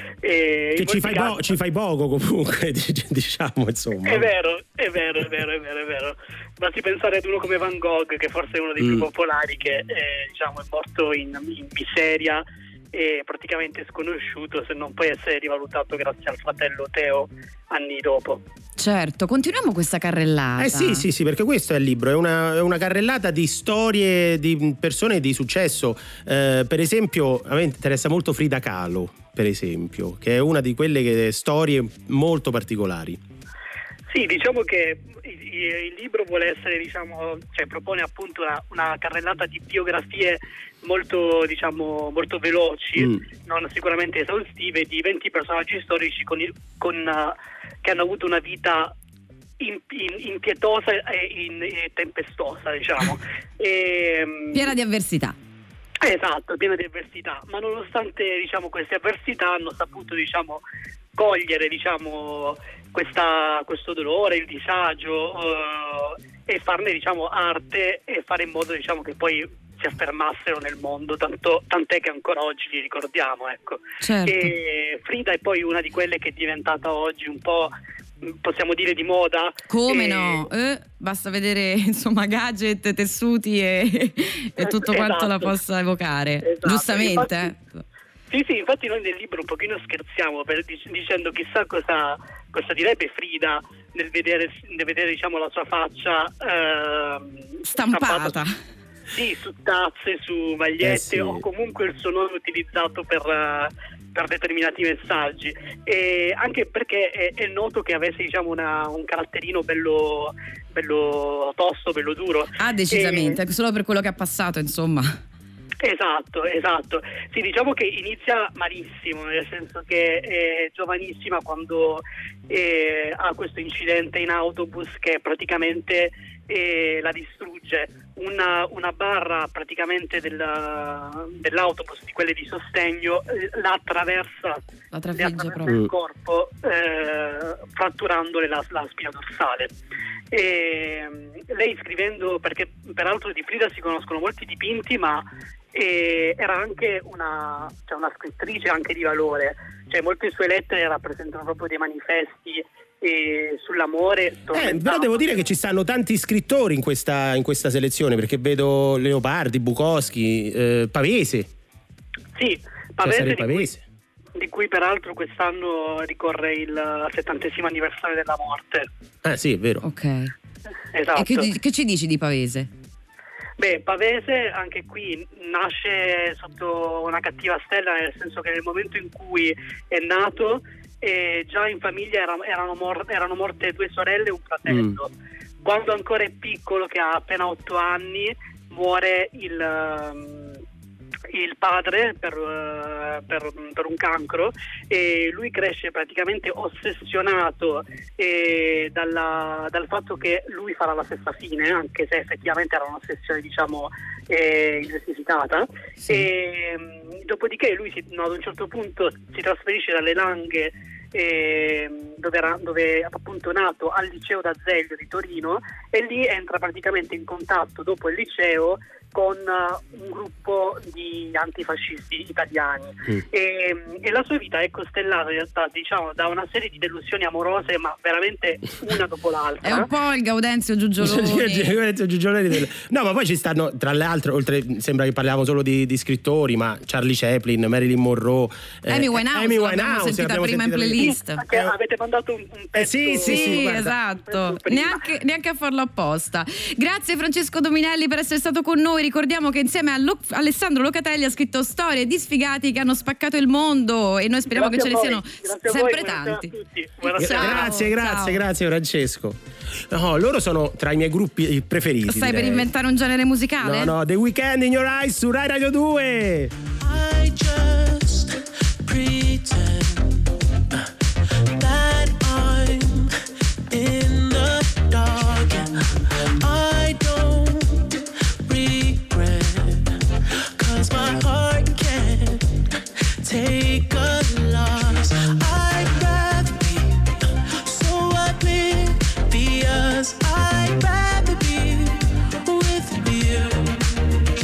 E Che ci fai, casi- po- ci fai poco comunque, dic- diciamo, insomma. È vero, è vero, è vero, è vero, è vero. Basti pensare ad uno come Van Gogh, che forse è uno dei Mm. più popolari, che eh, diciamo, è morto in, in miseria e praticamente sconosciuto, se non poi essere rivalutato grazie al fratello Teo anni dopo. Certo, continuiamo questa carrellata. Eh sì, sì, sì, perché questo è il libro, è una, è una carrellata di storie di persone di successo. Eh, per esempio, a me interessa molto Frida Kahlo, per esempio, che è una di quelle che- storie molto particolari. Sì, diciamo che il, il libro vuole essere, diciamo, cioè propone appunto una, una carrellata di biografie molto, diciamo, molto veloci, Mm. non sicuramente esaustive, di 20 personaggi storici con il- con, eh, che hanno avuto una vita in- in- impietosa e, in- e tempestosa, diciamo. E, mm, Piena di avversità. Esatto, piena di avversità, ma nonostante diciamo, queste avversità hanno saputo diciamo, cogliere diciamo, questa- questo dolore, il disagio eh, e farne diciamo, arte e fare in modo diciamo, che poi si affermassero nel mondo, tanto- tant'è che ancora oggi li ricordiamo. Ecco. Certo. E Frida è poi una di quelle che è diventata oggi un po', possiamo dire, di moda. Come E- no? Eh, basta vedere insomma gadget, tessuti e, e tutto quanto Esatto. la possa evocare. Esatto, Giustamente. infatti- eh. Sì, sì, infatti noi nel libro un pochino scherziamo per- dic- dicendo chissà cosa, cosa direbbe Frida nel vedere, nel vedere, diciamo, la sua faccia ehm, Stampata. Sì, su tazze, su magliette Eh sì. o comunque il suo nome utilizzato per, eh, per determinati messaggi. E anche perché è, è noto che avesse diciamo, una- un caratterino bello, bello tosto, bello duro. Ah, decisamente, solo per quello che ha passato, insomma. Esatto, esatto. Sì, diciamo che inizia malissimo, nel senso che è giovanissima quando eh, ha questo incidente in autobus che praticamente eh, la distrugge una, una barra praticamente del- dell'autobus, di quelle di sostegno, eh, la attraversa, La attraversa il corpo eh, fratturandole la, la spina dorsale. E, mm, lei scrivendo, perché peraltro di Frida si conoscono molti dipinti, ma eh, era anche una, cioè una scrittrice anche di valore, cioè molte sue lettere rappresentano proprio dei manifesti sull'amore. Eh, però devo dire che ci stanno tanti scrittori in questa, in questa selezione perché vedo Leopardi, Bukowski, eh, Pavese. Sì, Cesare Pavese, di cui, Pavese. di cui peraltro quest'anno ricorre il settantesimo anniversario della morte. Ah sì, è vero. Ok. Esatto. E che, che ci dici di Pavese? Beh, Pavese anche qui nasce sotto una cattiva stella, nel senso che nel momento in cui è nato, eh, già in famiglia era- erano, mor- erano morte due sorelle e un fratello. Quando ancora è piccolo, che ha appena otto anni, muore il, il padre per, eh, per- per un cancro e lui cresce praticamente ossessionato eh, dalla- dal fatto che lui farà la stessa fine, anche se effettivamente era un'ossessione diciamo eh, ingiustificata. Sì. E, mh, dopodiché lui si- no, ad un certo punto si trasferisce dalle Langhe ehm, dove, era, dove è appunto nato al liceo d'Azeglio di Torino e lì entra praticamente in contatto dopo il liceo con eh, un gruppo di antifascisti italiani Mm. e, e la sua vita è costellata in realtà diciamo da una serie di delusioni amorose ma veramente una dopo l'altra È un po' il Gaudenzio Giugioloni. No, ma poi ci stanno, tra le altre, oltre, sembra che parliamo solo di, di scrittori, ma Charlie Chaplin, Marilyn Monroe, eh, Amy Winehouse, Amy l'abbiamo Winehouse, sentita l'abbiamo prima in playlist. Perché avete mandato un, un pezzo Eh, sì, sì, Sì, guarda. esatto, neanche, neanche a farlo apposta. Grazie Francesco Dominelli per essere stato con noi. Ricordiamo che insieme a Lo- Alessandro Locatelli ha scritto storie di sfigati che hanno spaccato il mondo e noi speriamo Grazie che ce ne siano grazie sempre buonasera a tanti. tutti. Buonasera. Ciao, grazie, grazie, ciao. grazie Francesco. No, loro sono tra i miei gruppi preferiti. Stai per direi. inventare un genere musicale? No, no, The Weeknd in Your Eyes su Rai Radio 2. I just pretend